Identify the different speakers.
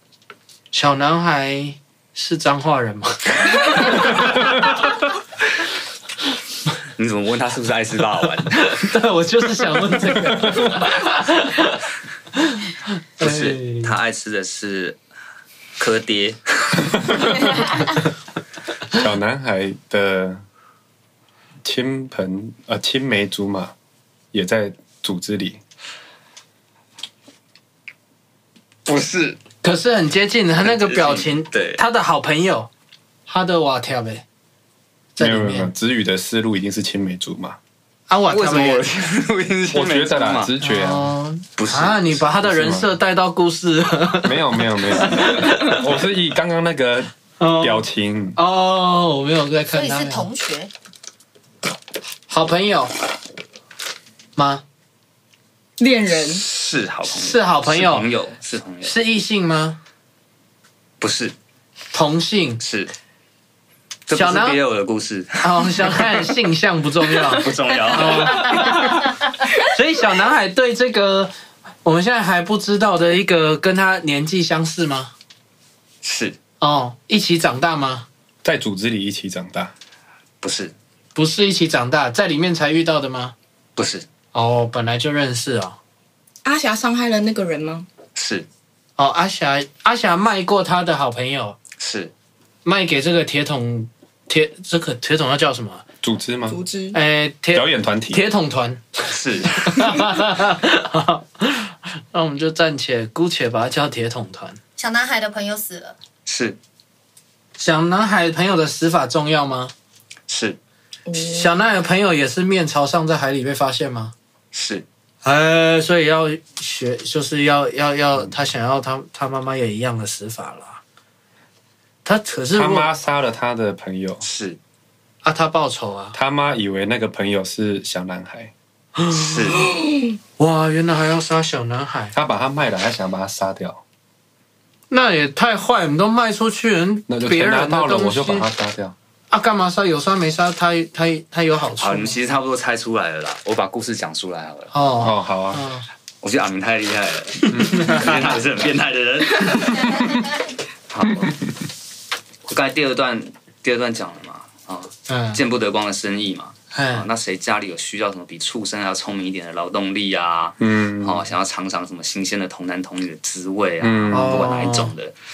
Speaker 1: 小男孩是彰化人吗？
Speaker 2: 你怎么问他是不是爱吃辣 丸？
Speaker 1: 对， 我就是想问这个。
Speaker 2: 不
Speaker 1: 对
Speaker 2: 是，他爱吃的是柯爹，
Speaker 3: 小男孩的亲朋呃青梅竹马也在组织里，
Speaker 2: 不是
Speaker 1: 可是很接近，他那个表情，
Speaker 2: 很接近对
Speaker 1: 他的好朋友，他的瓦条呗，在
Speaker 3: 没
Speaker 1: 里
Speaker 3: 有没有没有，
Speaker 1: 面
Speaker 3: 子宇的思路一定是青梅竹马，
Speaker 1: 啊，瓦
Speaker 2: 为
Speaker 1: 条
Speaker 2: 什么
Speaker 1: 呗
Speaker 2: 我 的。录音是
Speaker 3: 我觉得
Speaker 2: 嘛
Speaker 3: 啦，？直觉啊，
Speaker 1: 哦
Speaker 2: 不是
Speaker 1: 啊，你把他的人
Speaker 3: 不是
Speaker 1: 设带到故事了
Speaker 3: 没有没有没有，我是以刚刚那个
Speaker 1: 哦
Speaker 3: 表情，
Speaker 1: 哦，我没有在
Speaker 4: 所
Speaker 1: 看
Speaker 4: 以
Speaker 1: 他
Speaker 4: 是
Speaker 1: 们
Speaker 4: 同学，
Speaker 1: 好朋友吗？
Speaker 5: 恋人
Speaker 2: 是好朋友，
Speaker 1: 是好朋友
Speaker 2: 是朋友是朋友，
Speaker 1: 是异性吗？
Speaker 2: 不是
Speaker 1: 同性？
Speaker 2: 是。这
Speaker 1: 小
Speaker 2: 不是
Speaker 1: 男
Speaker 2: 别有的 故事，
Speaker 1: 哦，想看性向不重 要，
Speaker 2: 不重要。
Speaker 1: 哦所以小男孩对这个我们现在还不知道的一个跟他年纪相似吗？
Speaker 2: 是
Speaker 1: 哦，一起长大吗？
Speaker 3: 在组织里一起长大，
Speaker 2: 不是？
Speaker 1: 不是一起长大，在里面才遇到的吗？
Speaker 2: 不是
Speaker 1: 哦，本来就认识哦。
Speaker 5: 阿霞伤害了那个人吗？
Speaker 2: 是
Speaker 1: 哦，阿霞，阿霞卖过她的好朋友，
Speaker 2: 是
Speaker 1: 卖给这个铁桶铁这个铁桶要叫什么？
Speaker 3: 组织吗？
Speaker 5: 竹枝
Speaker 1: 哎，铁
Speaker 3: 表演团体，
Speaker 1: 铁桶团。
Speaker 2: 是，
Speaker 1: 那我们就暂且姑且把它叫铁桶团。
Speaker 4: 小男孩的朋友死 了，
Speaker 2: 是
Speaker 1: 小男孩朋友的死法重要吗？
Speaker 2: 是
Speaker 1: 小男孩朋友也是面朝上在海里被发现吗？
Speaker 2: 是
Speaker 1: 呃，所以要学，就是要要要，他想要他他妈妈也一样的死法啦。他可是
Speaker 3: 他
Speaker 1: 如果
Speaker 3: 妈杀了他的朋友，
Speaker 2: 是
Speaker 1: 啊，他报仇啊！
Speaker 3: 他妈以为那个朋友是小男孩，
Speaker 2: 是，
Speaker 1: 哇，原来还要杀小男孩，
Speaker 3: 他把他卖了，还想把他杀掉，
Speaker 1: 那也太坏！你都卖出去人
Speaker 3: 那就
Speaker 1: 别
Speaker 3: 钱拿
Speaker 1: 人的
Speaker 3: 到了，
Speaker 1: 东
Speaker 3: 我
Speaker 1: 西
Speaker 3: 就把他杀掉。
Speaker 1: 啊，干嘛杀？有杀没杀，他他他有好处
Speaker 2: 好，你们其实差不多猜出来了啦。我把故事讲出来好了。
Speaker 1: 哦。
Speaker 3: 哦，好啊，
Speaker 1: 哦
Speaker 2: 我觉得阿明太厉害了，变态是很变态的人。好，我刚才第二段第二段讲了嘛，啊，
Speaker 1: 嗯，
Speaker 2: 见不得光的生意嘛。啊，
Speaker 1: 嗯，
Speaker 2: 那谁家里有需要什么比畜生还要聪明一点的劳动力啊？
Speaker 3: 嗯，
Speaker 2: 哦，想要尝尝什么新鲜的童男童女的滋味啊？
Speaker 3: 嗯
Speaker 2: 不管哪一种的，